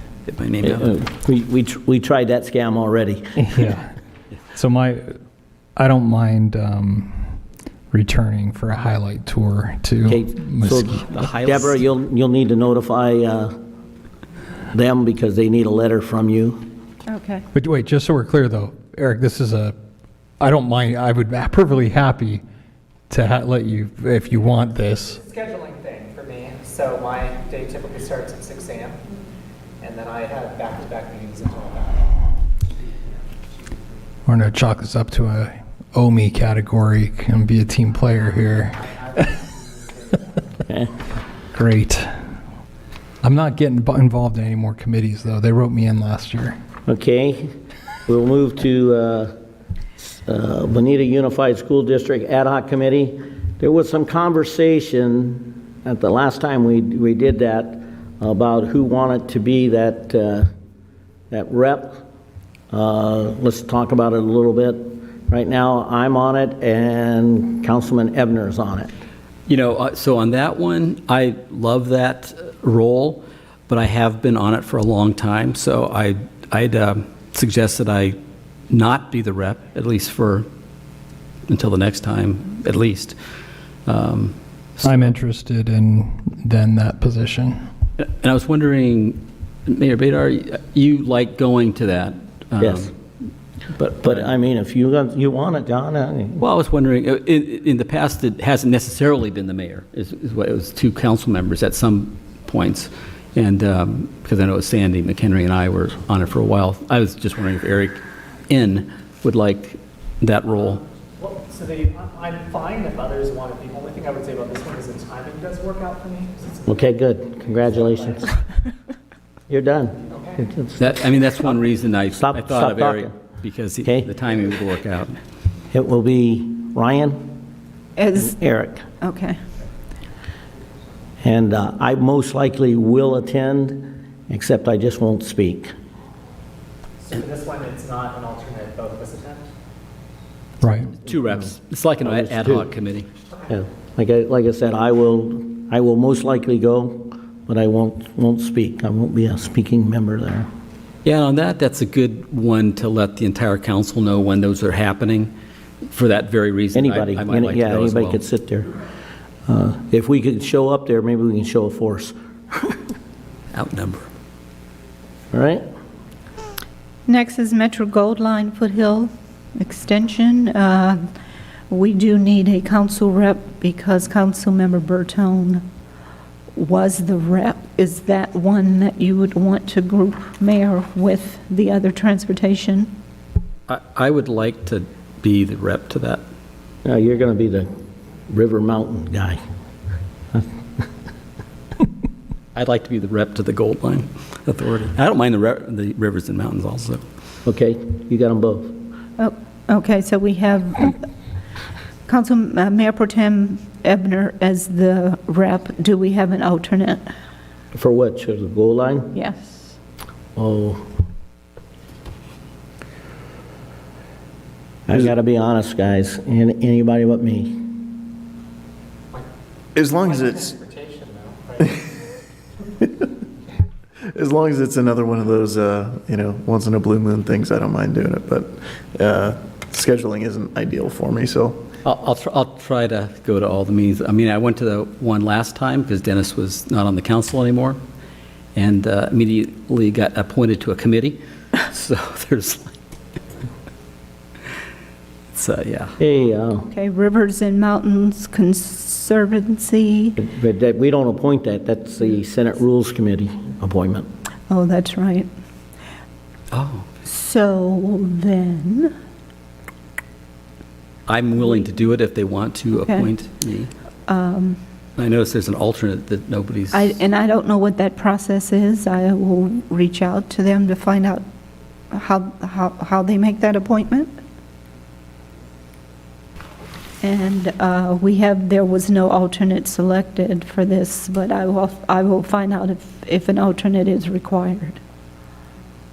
get my name Uh, down. We, we tr- we tried that scam already. Yeah. So my, I don't mind um, returning for a highlight tour to Okay, so Mesquite. Deborah, you'll, you'll need to notify uh, them because they need a letter from you. Okay. But wait, just so we're clear though, Eric, this is a, I don't mind, I would be perfectly happy to ha- let you, if you want this. scheduling thing for me, so my day typically starts at 6 AM, and then I have back-to-back meetings until about. We're gonna chalk this up to a OMI category and be a team player here. okay? Great. I'm not getting bu- involved in any more committees though. They wrote me in last year. Okay, we'll move to uh, uh, Bonita Unified School District Ad Hoc Committee. There was some conversation at the last time we, we did that about who wanted to be that, uh, that rep. Uh, Let's talk about it a little bit. Right now, I'm on it and Councilman Ebner's on it. You know, uh, so on that one, I love that role, but I have been on it for a long time, so I, I'd um, suggest that I not be the rep, at least for, until the next time, at least. Um, I'm interested in then that position. And I was wondering, Mayor Bedar, you like going to that? um, Yes. But, But I mean, if you, want- you want it, John, I- Well, I was wondering, uh, in, in the past, it hasn't necessarily been the mayor, is, is what, it was two council members at some points. And, um, because I know Sandy McHenry and I were on it for a while. I was just wondering if Eric N. would like that role. Well, so they, I'm- I'm fine if others want it. The only thing I would say about this one is the timing does work out for me. 'cause it's- okay, good, congratulations. You're done. It's- That, I mean, that's one reason I, I Stop- thought stop of Eric, talking. because he- Okay. the timing would work out. It will be Ryan, Is, Eric, okay. and uh, I most likely will attend, except I just won't speak. So for this one, it's not an alternate, both of us attend? Right. Two reps. It's like an Oh, it's ad two. hoc committee. Yeah, Like I, like I said, I will, I will most likely go, but I won't, won't speak. I won't be a speaking member there. Yeah, on that, that's a good one to let the entire council know when those are happening, for that very reason. I- Anybody, I might like to yeah, go as anybody well. could sit there. Uh, If we could show up there, maybe we can show a force, Outnumber. all right? Next is Metro Gold Line Foothill Extension. Uh, We do need a council rep because Councilmember Bertone was the rep. Is that one that you would want to group mayor with the other transportation? I I would like to be the rep to that. Now, you're going to be the River Mountain guy. I'd like to be the rep to the Gold Line Authority. I don't mind the re- the rivers and mountains also. Okay, you got them both. Oh, Okay, so we have Council, uh, Mayor Pro Tem Ebner as the rep. Do we have an alternate? For what, to the goal line? Yes. Oh. I gotta be honest, guys, an- anybody but me. As long as it's, Transportation, though, right? as long as it's another one of those, uh, you know, once in a blue moon things, I don't mind doing it, but uh, scheduling isn't ideal for me, so. I'll- I'll tr- I'll try to go to all the meetings. I mean, I went to the one last time because Dennis was not on the council anymore, and uh, immediately got appointed to a committee, so there's like... So, yeah. Hey, uh, Okay, Rivers and Mountains Conservancy. but that, we don't appoint that, that's the Senate Rules Committee appointment. Oh, that's right. Oh. So then, I'm willing to do it if they want to Okay. Um, appoint me. I notice there's an alternate that nobody's, I, and I don't know what that process is. I will reach out to them to find out how, how, how they make that appointment. And uh, we have, there was no alternate selected for this, but I will, I will find out if, if an alternate is required.